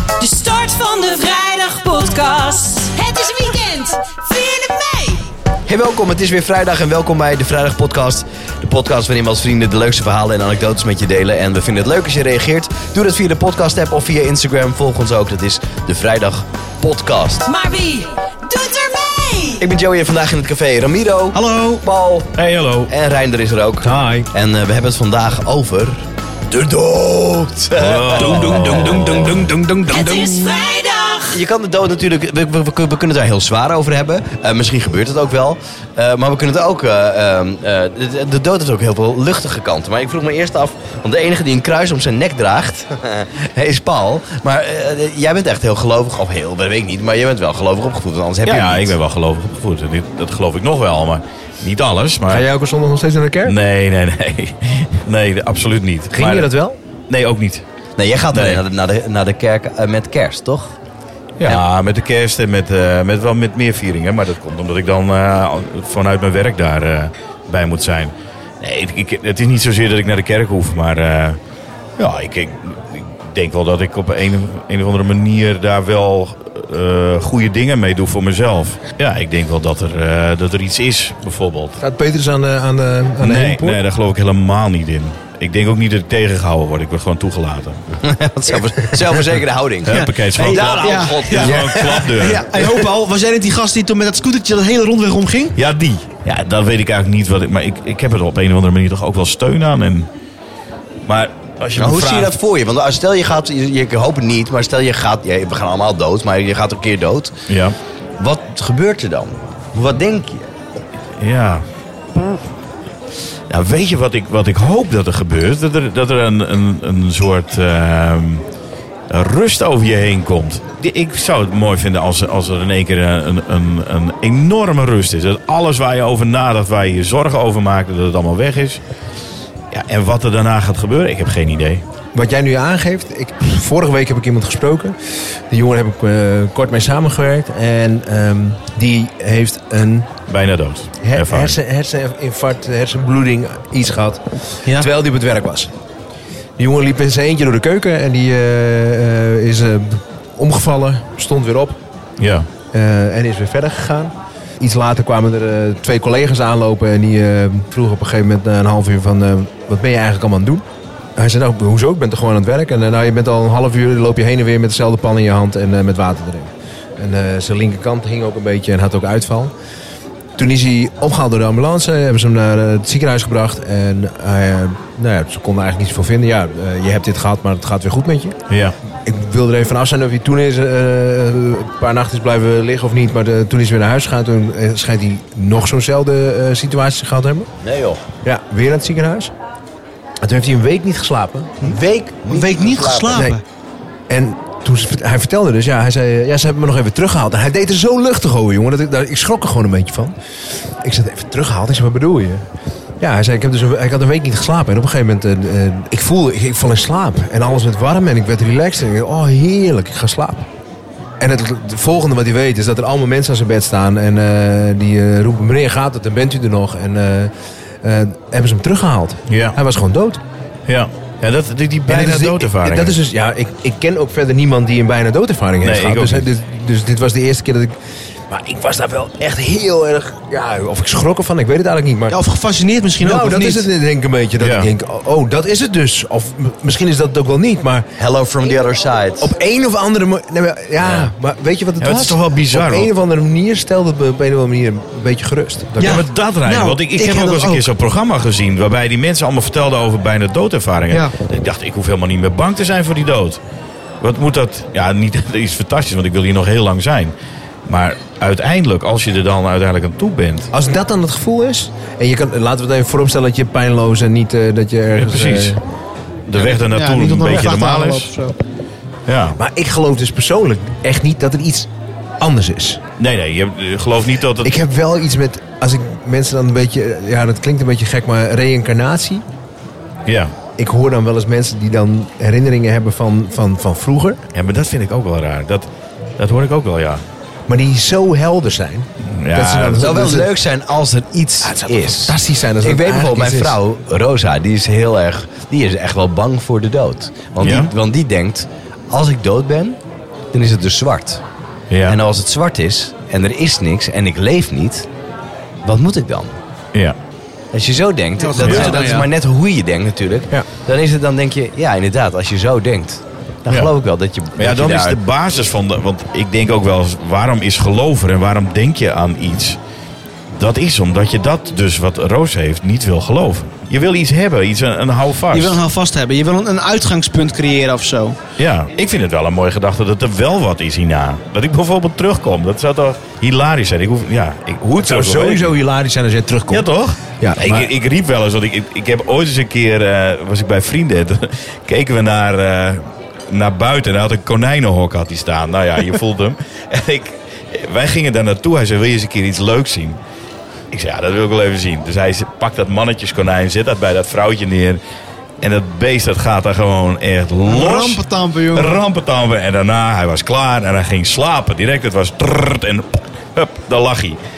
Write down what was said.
De start van de vrijdag podcast. Het is weekend. Vier mei. Hey, welkom. Het is weer vrijdag en welkom bij de Vrijdag Podcast. De podcast waarin we als vrienden de leukste verhalen en anekdotes met je delen. En we vinden het leuk als je reageert. Doe dat via de podcast app of via Instagram. Volg ons ook. Dat is de Vrijdag Podcast. Maar wie doet er mee? Ik ben Joey en vandaag in het café Ramiro, Hallo. Paul Hey, hallo. en Reinder is er ook. Hi. En eh, we hebben het vandaag over de dood. Oh. Doem, doem, doem, doem, doem, doem, doem, doem, doem, Het is doem. vrijdag. Je kan de dood natuurlijk, we, we, we kunnen het daar heel zwaar over hebben. Eh, misschien gebeurt het ook wel. Eh, maar we kunnen het ook, eh, ehm, eh, de, de dood heeft ook heel veel luchtige kanten. Maar ik vroeg me eerst af, want de enige die een kruis om zijn nek draagt, is Paul. Maar eh, jij bent echt heel gelovig, of heel, dat weet ik niet. Maar je bent wel gelovig opgevoed, want anders heb Ja, je hem ja, niet. ik ben wel gelovig opgevoed. En dit- Dat geloof ik nog wel, maar niet alles. Ga Maar... jij elke zondag nog steeds naar de kerk? Nee, nee, nee. Nee, de- absoluut niet. Ging Maar- je dat wel? Nee, ook niet. Nee, jij gaat alleen Nee. naar, de, naar, de, naar de kerk eh, met kerst, toch? Ja, met de kerst en met, eh, met wel met meer vieringen. Maar dat komt omdat ik dan eh, vanuit mijn werk daar eh, bij moet zijn. Nee, ik, ik- het is niet zozeer dat ik naar de kerk hoef, maar eh, ja, ik, ik, ik denk wel dat ik op een, een of andere manier daar wel eh, goede dingen mee doe voor mezelf. Ja, ik denk wel dat er, eh, dat er iets is, bijvoorbeeld. Gaat Petrus aan de, aan de, aan de Nee, heenpoort? nee, daar geloof ik helemaal niet in. Ik denk ook niet dat ik tegengehouden word. Ik word gewoon toegelaten. Wat zelfver- zelfverzekerde houding. Ja. Huppakee, Hey, gewoon daar, klap. oh, god. Ja. Gewoon klapdeur. Ja, hey, hoop al, was jij niet die gast die toen met dat scootertje dat hele rondweg omging? Ja, die. Ja, dat weet ik eigenlijk niet. Wat ik, maar ik, ik heb er op een of andere manier toch ook wel steun aan. En, maar als je Maar me hoe zie je vraagt- dat voor je? Want als stel je gaat, je, ik hoop het niet, maar stel je gaat, ja, we gaan allemaal dood, maar je gaat een keer dood. Ja. Wat gebeurt er dan? Wat denk je? ja. Nou, weet je wat ik, wat ik hoop dat er gebeurt? Dat er, dat er een, een, een soort ehm, rust over je heen komt. Die- Ik zou het mooi vinden als, als er in één keer een, een, een enorme rust is. Dat alles waar je over nadacht, waar je je zorgen over maakt, dat het allemaal weg is. Ja, en wat er daarna gaat gebeuren, ik heb geen idee. Wat jij nu aangeeft, ik, vorige week heb ik iemand gesproken. Die jongen heb ik eh, kort mee samengewerkt. En ehm, die heeft een Bijna dood. her- Ervaring. hersen, herseninfarct, hersenbloeding, iets gehad. Ja. Terwijl die op het werk was. Die jongen liep in zijn eentje door de keuken en die eh, eh, is eh, omgevallen, stond weer op. Ja. Eh, en is weer verder gegaan. Iets later kwamen er eh, twee collega's aanlopen en die eh, vroegen op een gegeven moment na een half uur van eh, wat ben je eigenlijk allemaal aan het doen? Hij zei nou hoezo, ik ben toch gewoon aan het werk. En eh, nou je bent al een half uur, loop je heen en weer met dezelfde pan in je hand en eh, met water erin. En eh, zijn linkerkant hing ook een beetje en had ook uitval. Toen is hij opgehaald door de ambulance, hebben ze hem naar eh, het ziekenhuis gebracht. En hij, eh, nou ja, ze konden eigenlijk niet zoveel vinden. Ja, eh, je hebt dit gehad, maar het gaat weer goed met je. Ja. Ik wilde er even van af zijn of hij toen is, eh, een paar nachten is blijven liggen of niet. Maar de- toen is hij weer naar huis gegaan. Toen eh, schijnt hij nog zo'nzelfde eh, situatie gehad te hebben. Nee joh. Ja, weer naar het ziekenhuis. En toen heeft hij een week niet geslapen. Een week Een week niet geslapen. Nee. En toen ze- hij vertelde dus, ja, hij zei, eh, ja, ze hebben me nog even teruggehaald. En hij deed er zo luchtig over, jongen. Dat ik, daar, ik schrok er gewoon een beetje van. Ik zei, even teruggehaald? Ik zei, wat bedoel je? Ja, hij zei, ik, heb dus een, ik had een week niet geslapen. En op een gegeven moment, eh, eh, ik voelde, ik, ik val in slaap. En alles werd warm en ik werd relaxed. En ik dacht, oh, heerlijk, ik ga slapen. En het, het volgende wat hij weet is dat er allemaal mensen aan zijn bed staan. En eh, die eh, roepen, meneer, gaat het? En bent u er nog? En eh, eh, hebben ze hem teruggehaald. Ja. Hij was gewoon dood. Ja. Ja, dat, die, die En bijna dat is- doodervaring. ik- Dat is dus, ja, ik, ik ken ook verder niemand die een bijna doodervaring heeft Nee, gehad. ik ook dus, niet. dit, dus dit was de eerste keer dat ik... Maar ik was daar wel echt heel erg... Ja, of ik schrok ervan, ik weet het eigenlijk niet. Maar, Ja, of gefascineerd misschien ook, nou, of dat niet? is het denk ik een beetje. Dat Ja. ik denk, oh, oh, dat is het dus. Of m- misschien is dat het ook wel niet, maar... Hello from the other side. Op een of andere manier... ja, maar weet je wat het Ja, was? maar het is toch wel bizar, Op hoor. een of andere manier stelde het me op een of andere manier een beetje gerust. Dat Ja, ik- maar dat rijdt. Nou, want ik, ik, ik heb heb ook wel dat eens een keer ook. zo'n programma gezien... waarbij die mensen allemaal vertelden over bijna doodervaringen. Ja. Ik dacht, ik hoef helemaal niet meer bang te zijn voor die dood. Wat moet dat... Ja, niet, dat is fantastisch, want ik wil hier nog heel lang zijn. Maar uiteindelijk, als je er dan uiteindelijk aan toe bent... Als dat dan het gevoel is... En je kan, laten we het even vooropstellen dat je pijnloos en niet eh, dat je ergens... precies. eh, de weg daar Ja, naartoe niet een omdat beetje een normaal vrachtwagen is. loopt of Ja. Maar ik geloof dus persoonlijk echt niet dat er iets anders is. Nee, nee, je hebt- geloof niet dat het... Ik heb wel iets met, als ik mensen dan een beetje, ja dat klinkt een beetje gek, maar reïncarnatie. Ja. Ik hoor dan wel eens mensen die dan herinneringen hebben van, van, van vroeger. ja, maar dat vind ik ook wel raar. Dat, dat hoor ik ook wel, ja. Maar die zo helder zijn. Ja, dat ze dan- dat Het zou wel dat ze- leuk zijn als er iets Ja, het zou toch is. fantastisch zijn als ik dat weet bijvoorbeeld, mijn eigenlijk vrouw, Rosa, die is heel erg. Die is echt wel bang voor de dood. Want, Ja? die, want die denkt: als ik dood ben, dan is het dus zwart. Ja. En als het zwart is en er is niks en ik leef niet, wat moet ik dan? ja. Als je zo denkt, dat, wat gebeurt is, er dat dan, is ja? maar net hoe je denkt natuurlijk. Ja. Dan, is het, dan denk je, ja inderdaad, als je zo denkt, dan Ja. geloof ik wel dat je. Maar ja, dat je dan is daar- de basis van de. Want ik denk ook wel, eens, waarom is geloven en waarom denk je aan iets? Dat is omdat je dat dus wat Roos heeft niet wil geloven. Je wil iets hebben, iets een, een houvast. Je wil een houvast hebben. Je wil een, een uitgangspunt creëren of zo. Ja, ik vind het wel een mooie gedachte dat er wel wat is hierna. Dat ik bijvoorbeeld terugkom. Dat zou toch hilarisch zijn. Ik hoef, ja, ik, hoe het zou ook wel sowieso hilarisch zijn als jij terugkomt. Ja, toch? Ja, ik, maar- ik riep wel eens, want ik, ik, ik heb ooit eens een keer, eh, was ik bij vrienden, toen keken we naar, eh, naar buiten en hij had een konijnenhok had hij staan. Nou ja, je voelt hem. En ik, wij gingen daar naartoe, hij zei, wil je eens een keer iets leuks zien? Ik zei, ja, dat wil ik wel even zien. Dus hij ze- pakt dat mannetjeskonijn, zet dat bij dat vrouwtje neer. En dat beest, dat gaat daar gewoon echt los. Rampetampen, jongen. Rampetampen. En daarna, hij was klaar en hij ging slapen. Direct, het was trrrt en pop, hup, daar lag hij.